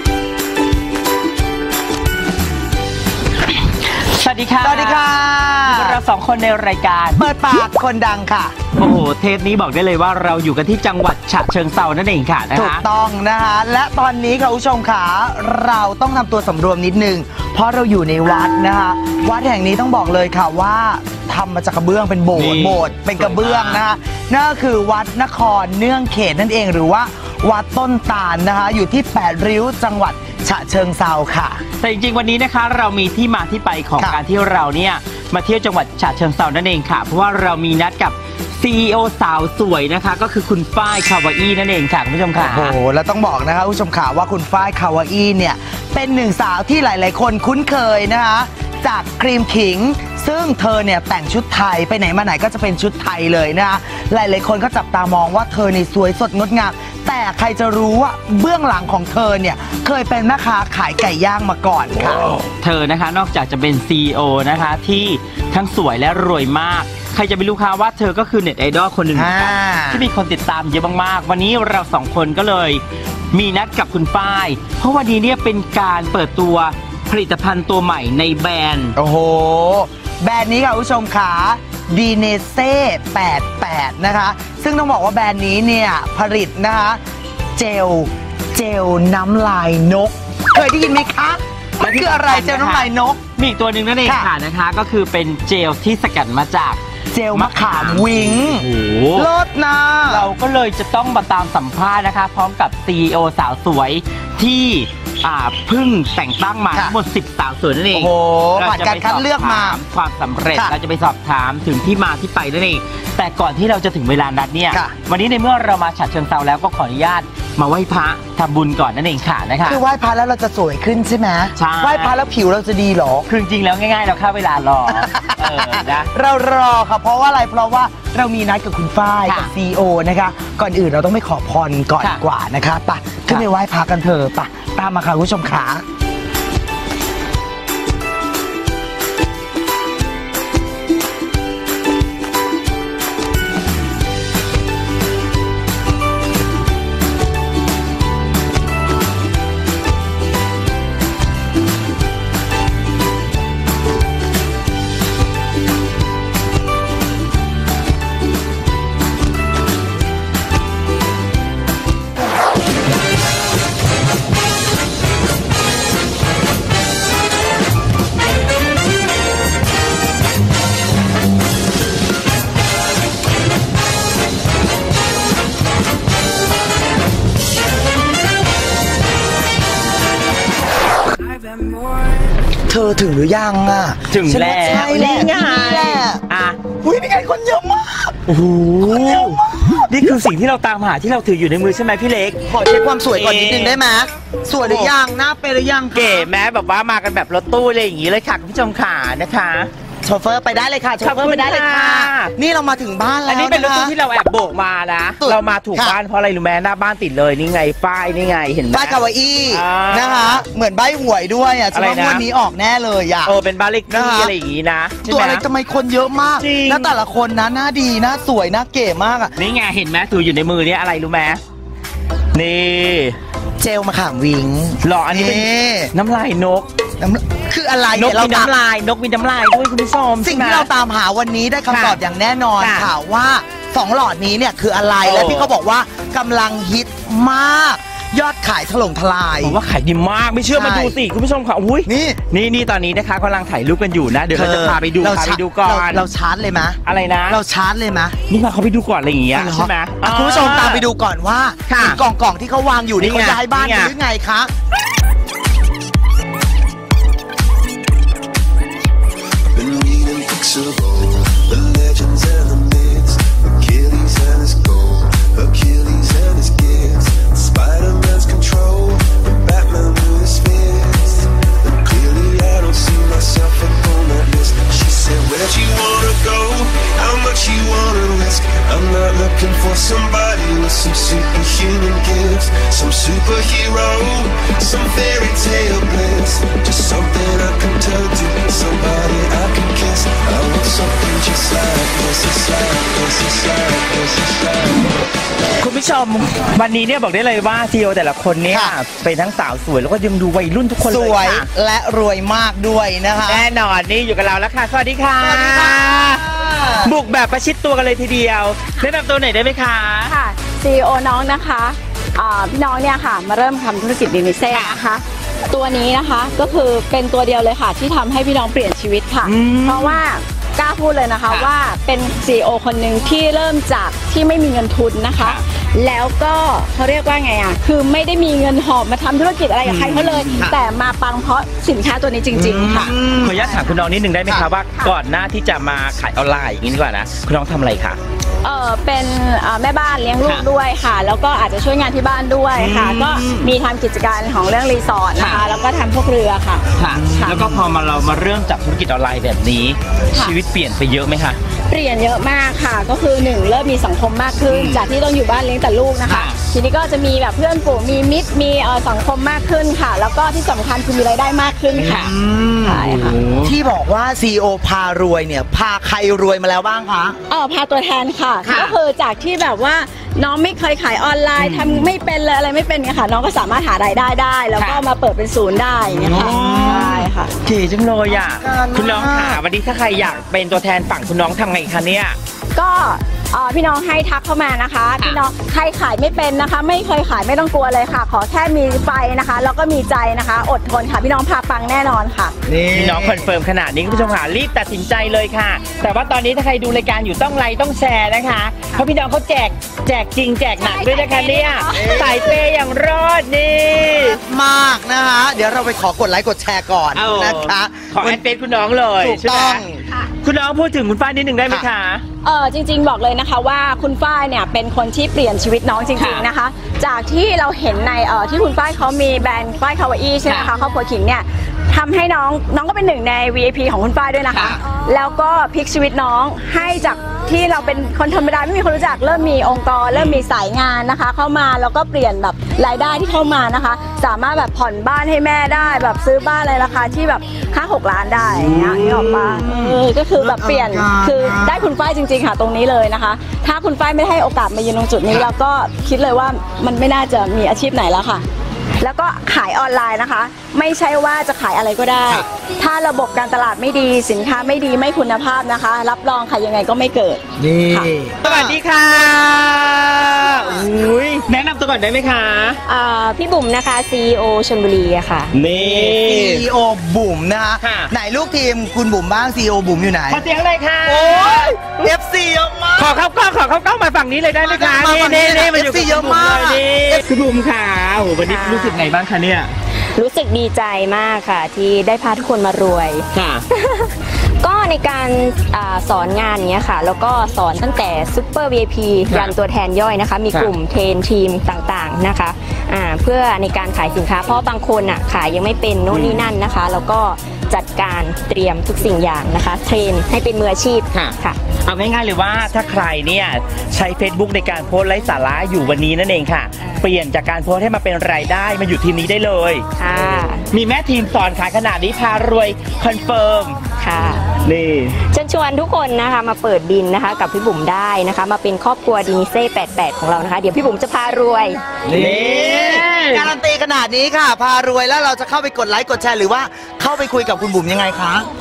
สวัสดีค่ะ สวัสดีค่ะอยู่กับเรา สองคนในรายการ เปิดปากคนดังค่ะ โอ้โห เทปนี้บอกได้เลยว่าเราอยู่กันที่จังหวัดฉะเชิงเซานั่นเองค่ะนะถูกคะ ต้องนะคะ และตอนนี้ค่ะคุณผู้ชมขาเราต้องทำตัวสำรวมนิดนึง เพราะเราอยู่ในวัดนะคะ วัดแห่งนี้ต้องบอกเลยค่ะว่าทำมาจากกระเบื้องเป็นโบสนี่ถ์โบสถ์เป็นกระเบื้องนะคะนั่นก็คือวัดนครเนื่องเขตนั่นเองหรือว่าวัดต้นตาลนะคะ อยู่ที่8ริ้วจังหวัดฉะเชิงเซาค่ะ แต่จริงๆ วันนี้นะคะเรามีที่มาที่ไปของค่ะการที่เราเนี่ย มาเที่ยวจังหวัดฉะเชิงเซานั่นเองค่ะ เพราะว่าเรามีนัดกับ CEO สาวสวยนะคะ ก็คือคุณฝ้ายคาวาอี้นั่นเองค่ะคุณผู้ชมค่ะ โอ้โห แล้วต้องบอกนะคะคุณผู้ชมข่าวว่าคุณฝ้ายคาวาอี้เนี่ย เป็นหนึ่งสาวที่หลาย ๆ คนคุ้นเคยนะคะ จากครีมขิง ซึ่งเธอเนี่ยแต่งชุดไทยไปไหนมาไหนก็จะเป็นชุดไทยเลยนะคะหลาย ๆ คนก็จับตามองว่าเธอในสวยสดงดงาม แต่ใครจะรู้ว่าเบื้องหลังของเธอเนี่ย เคยเป็นแม่ค้าขายไก่ย่างมาก่อนค่ะ เธอนะคะนอกจากจะเป็น CEO นะคะที่ทั้งสวยและรวยมาก ใครจะไปรู้คะว่าเธอก็คือเน็ตไอดอลคนหนึ่งเหมือนกันอ่า ที่มีคนติดตามเยอะมากๆ วันนี้เราสองคนก็เลยมีนัดกับคุณฝ้าย เพราะวันนี้เนี่ยเป็นการเปิดตัวผลิตภัณฑ์ตัวใหม่ในแบรนด์ โอ้โห แบรนด์นี้ค่ะคุณผู้ชมขา ดีเนเซ่88 นะคะ ซึ่งต้องบอกว่าแบรนด์นี้เนี่ย ผลิตนะคะ เจล เจลน้ำลายนก เคยได้ยินไหมคะ มันคืออะไรเจลน้ำลายนก มีอีกตัวหนึ่งนั่นเองค่ะ ค่ะนะคะ ก็คือเป็นเจลที่สกัดมาจาก เจลมะขามวิงโอ้โห เลิศนะ เราก็เลยจะต้องมาตามสัมภาษณ์นะคะ พร้อมกับ CEO สาวสวยที่ อ่าเพิ่งแต่งตั้งมาค่ะ ทั้งหมด 10 สาวสวยนั่นเองโอ้โหจะผ่านการคัดเลือกมาสบถความสำเร็จค่ะเราจะไปสอบถามถึงที่มาที่ไปนั่นเองแต่ก่อนที่เราจะถึงเวลานัดเนี่ยค่ะ วันนี้ในเมื่อเรามาฉะเชิงเซาแล้วก็ขออนุญาตมาไหว้พระทำบุญก่อนนั่นเองค่ะนะคะ คือไหว้พระแล้วเราจะสวยขึ้นใช่ไหมใช่ ไหว้พระแล้วผิวเราจะดีเหรอ คือจริงๆแล้วง่ายๆ เราค่าเวลารอ เออนะ เรารอค่ะเพราะว่าอะไรเพราะว่า เรามีนัดกับคุณฝ้ายค่ะกับซีโอนะคะ ก่อนอื่นเราต้องไปขอพรก่อนค่ะดีกว่านะคะไปะขึ้นไปไหว้พระกันเถอะปะตามมาค่ะคุณผู้ชมขา เธอถึงหรือยังอะถึงฉันแล้วาใช่แหละนี่ไงนี่แหละอะ อุ้ยนี่ไงคนเยอะมากโอ้โห นี่คือสิ่งที่เราตามหาที่เราถืออยู่ในมือใช่ไหมพี่เล็ก ขอเช็คความสวยก่อนนิดนึงได้ไหมสวยหรือยังหน้าเป็นหรือยังคะ เก๋แม้แบบว่ามากันแบบรถตู้อะไรอย่างนี้เลยค่ะคุณผู้ชมขานะคะ โชเฟอร์ไปได้เลยค่ะโชขอบเฟอคุณร์ไปได้เลยค่ะค่ะ นี่เรามาถึงบ้านแล้วอันนี้เป็นรถตู้ะคะที่เราแอบโบกมานะสุดเรามาถูกค่ะบ้านเพราะอะไรรู้ไหมหน้าบ้านติดเลยนี่ไงป้ายนี่ไงเห็นไหมป้ายคาวาอี้อ่านนะคะเหมือนใบหวยด้วยอะฉันว่าอะไรนะงวันนี้ออกแน่เลยอะเออเป็นบ้านเล็กนะที่คะอะไรอย่างนี้นะใช่ตัวไหมอะไรทำไมคนเยอะมากจริงแล้วแต่ละคนนะหน้าดีหน้าสวยหน้าเก๋มากอะนี่ไงเห็นไหมถืออยู่ในมือเนี่ยอะไรรู้ไหมนี่ เจลมะขามวิงหรออันนี้เป็นนี่น้ำลายนกน้ำคืออะไรนกเนี่ยเรามีตามน้ำลาย นกมีน้ำลายด้วยคุณผู้ชมสิ่งใช่ไหมที่เราตามหาวันนี้ได้คำตอบค่ะอย่างแน่นอนค่ะค่ะว่าสองหลอดนี้เนี่ยคืออะไรโอ้และที่เขาบอกว่ากำลังฮิตมาก ยอดขายถล่มทลาย ผมว่าขายดีมากไม่เชื่อใช่มาดูสิคุณผู้ชมค่ะอุ้ยนี่นี่นี่ตอนนี้นะคะกำลังถ่ายรูปกันอยู่นะ เดี๋ยวเราจะพาไปดูเรพาไปชาร์จดูก่อนเราเราชาร์จเลยมะอะไรนะ เราชาร์จเลยมะนี่มาเขาไปดูก่อนอะไรอย่างเงี้ยเหรอใช่ไหมอะคุณผู้ชมตามไปดูก่อนว่าค่ะกล่องกล่องๆที่เขาวางอยู่นี่นี่เขาไงย้ายบ้านนี่กันไงหรือไงคะ Been you wanna risk? I'm not looking for somebody with some superhuman gifts. some superhero, some fairy tale bliss. Just something I can turn to, somebody I can kiss. I want something just like this, just like this, just like this, just like this. คุณผู้ชมวันนี้เนี่ยบอกได้เลยว่าซีโอแต่ละคนเนี่ยค่ะ เป็นทั้งสาวสวยแล้วก็ยังดูวัยรุ่นทุกคนสเลยวยค่ะและรวยมากด้วยนะคะ แน่นอนนี่อยู่กับเราแล้วค่ะ สวัสดีค่ะ สวัสดีค่ะ บุกแบบประชิดตัวกันเลยทีเดียวแนะนำตัวหน่อยได้ไหมคะ ค่ะ CEO น้องนะคะอ่าพี่น้องเนี่ยค่ะ มาเริ่มทำธุรกิจดินิเซ่นะคะ ตัวนี้นะคะก็คือเป็นตัวเดียวเลยค่ะ ที่ทำให้พี่น้องเปลี่ยนชีวิตค่ะ อืมเพราะว่ากล้าพูดเลยนะคะค่ะว่าเป็น CEO คนหนึ่งที่เริ่มจากที่ไม่มีเงินทุนนะคะ ค่ะ แล้วก็เขาเรียกว่าไงอะ คือไม่ได้มีเงินหอบมาทำธุรกิจอะไรกับใครเขาเลย ค่ะ แต่มาปังเพราะสินค้าตัวนี้จริง ๆ ค่ะขออนุญาตถามคุณน้องนิดนึงได้ไหมคะค่ะว่าก่อนหน้าที่จะมาขายออนไลน์อย่างนี้ดีกว่านะคุณน้องทำอะไรคะ เออเป็นเอ่อแม่บ้านเลี้ยงลูกค่ะด้วยค่ะ แล้วก็อาจจะช่วยงานที่บ้านด้วยค่ะ อืม ก็มีทำกิจการของเรื่องรีสอร์ทนะคะ ค่ะ แล้วก็ทำพวกเรือค่ะ ค่ะ ค่ะแล้วก็พอมาเรามาเริ่มจับธุรกิจออนไลน์แบบนี้ ค่ะ ชีวิตเปลี่ยนไปเยอะไหมคะ เปลี่ยนเยอะมากค่ะ ก็คือหนึ่งเริ่มมีสังคมมากขึ้นอืมจากที่ต้องอยู่บ้านเลี้ยงแต่ลูกนะคะค่ะทีนี้ก็จะมีแบบเพื่อนฝูงมีมิตรมีเอ่อสังคมมากขึ้นค่ะ แล้วก็ที่สำคัญคือมีรายได้มากขึ้นค่ะใช่ค่ะโอ้โหที่บอกว่า CEO พารวยเนี่ย พาใครรวยมาแล้วบ้างคะ เออพาตัวแทนค่ะ ค่ะก็คือจากที่แบบว่าน้องไม่เคยขายออนไลน์ทำไม่เป็นเลยอะไรไม่เป็นเนี่ยค่ะ น้องก็สามารถหารายได้ได้ แล้วก็ค่ะ มาเปิดเป็นศูนย์ได้อย่างเงี้ยค่ะอ๋อใช่ค่ะ เก๋จังเลยอะการมากคุณน้องค่ะ วันนี้ถ้าใครอยากเป็นตัวแทนฝั่งคุณน้องทำไงคะเนี่ย ก็เอ่อ พี่น้องให้ทักเข้ามานะคะค่ะพี่น้องใครขายไม่เป็นนะคะ ไม่เคยขายไม่ต้องกลัวเลยค่ะ ขอแค่มีไฟนะคะ แล้วก็มีใจนะคะ อดทนค่ะ พี่น้องพาปังแน่นอนค่ะพี่น้องคอนเฟิร์มขนาดนี้คุณผู้ชมค่ะรีบตัดสินใจเลยค่ะ แต่ว่าตอนนี้ถ้าใครดูรายการอยู่ต้องไลค์ต้องแชร์นะคะเพราะพี่น้องเขาแจกแจกจริงแจกหนักด้วยนะคะเนี่ยสายเปย์อย่างรอดนี่มากนะคะ เดี๋ยวเราไปขอกดไลค์กดแชร์ก่อนเอานะคะขอแอดเฟซคุณน้องเลยถูกใช่ไหมต้อง คุณน้องพูดถึงคุณฟ้านิดหนึ่งได้ไหมคะ เออจริง ๆ บอกเลยนะคะว่าคุณฝ้ายเนี่ยเป็นคนที่เปลี่ยนชีวิตน้องจริงค่ะๆนะคะ จากที่เราเห็นในเอ่อที่คุณฝ้ายเขามีแบรนด์ฝ้ายคาวาอี้ใช่ไหมค่ะคะครอบครัวขิงเนี่ย ทำให้น้องน้องก็เป็นหนึ่งใน VIP ของคุณฝ้ายด้วยนะคะค่ะแล้วก็พลิกชีวิตน้องให้จากที่เราเป็นคนธรรมดาไม่มีคนรู้จักเริ่มมีองค์กร เริ่มมีสายงานนะคะ เข้ามาแล้วก็เปลี่ยนแบบรายได้ที่เข้ามานะคะ สามารถแบบผ่อนบ้านให้แม่ได้แบบซื้อบ้านอะไรราคาที่แบบห้าหกล้านได้อย่างเงี้ยนี่ออกมาเออก็คือแบบเปลี่ยนคือได้คุณฝ้ายจริง ๆ ค่ะตรงนี้เลยนะคะ ถ้าคุณฝ้ายไม่ให้โอกาสมายืนตรงจุดนี้เราก็คิดเลยว่ามันไม่น่าจะมีอาชีพไหนแล้วค่ะ แล้วก็ขายออนไลน์นะคะ ไม่ใช่ว่าจะขายอะไรก็ได้ ถ้าระบบการตลาดไม่ดีสินค้าไม่ดีไม่คุณภาพนะคะ รับรองค่ะยังไงก็ไม่เกิดนี่ค่ะสวัสดีค่ะอุ้ยแนะนำตัวก่อนได้ไหมคะอ่าพี่บุ๋มนะคะ CEO ชลบุรีอะค่ะ นี่ CEO บุ๋มนะคะค่ะ ไหนลูกทีมคุณบุ๋มบ้าง CEO บุ๋มอยู่ไหน ขอเสียงเลยค่ะ โอ้ย FC เยอะมาก ขอเข้ากล้องขอเข้ากล้องมาฝั่งนี้เลยได้ไหมคะมาฝั่งนี้นี่นี่มาอยู่ FC เยอะมากบนี่คุณบุ๋มค่ะโอ้โหวันนี้ค่ะรู้สึกไงบ้างคะเนี่ย รู้สึกดีใจมากค่ะ ที่ได้พาทุกคนมารวย ค่ะ ก็ในการอาสอนงานเนี้ยค่ะ แล้วก็สอนตั้งแต่ซูเปอร์ VIP ค่ะยันตัวแทนย่อยนะคะ มีค่ะ กลุ่มเทรนทีมต่างๆนะคะอ่าเพื่อในการขายสินค้าเพราะบางคนอะขายยังไม่เป็นโน่นนี่นั่นนะคะ แล้วก็ จัดการเตรียมทุกสิ่งอย่างนะคะ เทรนให้เป็นมืออาชีพค่ะค่ะ เอาง่ายๆเลยว่าถ้าใครเนี่ยใช้ Facebook ในการโพสต์ไร้สาระอยู่วันนี้นั่นเองค่ะ เปลี่ยนจากการโพสต์ให้มาเป็นรายได้มาอยู่ทีมนี้ได้เลยค่ะ มีแม่ทีมสอนขายขนาดนี้พารวยคอนเฟิร์มค่ะนี่เชิญชวนทุกคนนะคะมาเปิดบินนะคะ กับพี่บุ๋มได้นะคะ มาเป็นครอบครัวดีนิเซ่88 ของเรานะคะ เดี๋ยวพี่บุ๋มจะพารวยนี่ การันตีขนาดนี้ค่ะ พารวยแล้วเราจะเข้าไปกดไลค์กดแชร์หรือว่าเข้าไปคุยกับคุณบุ๋มยังไงคะ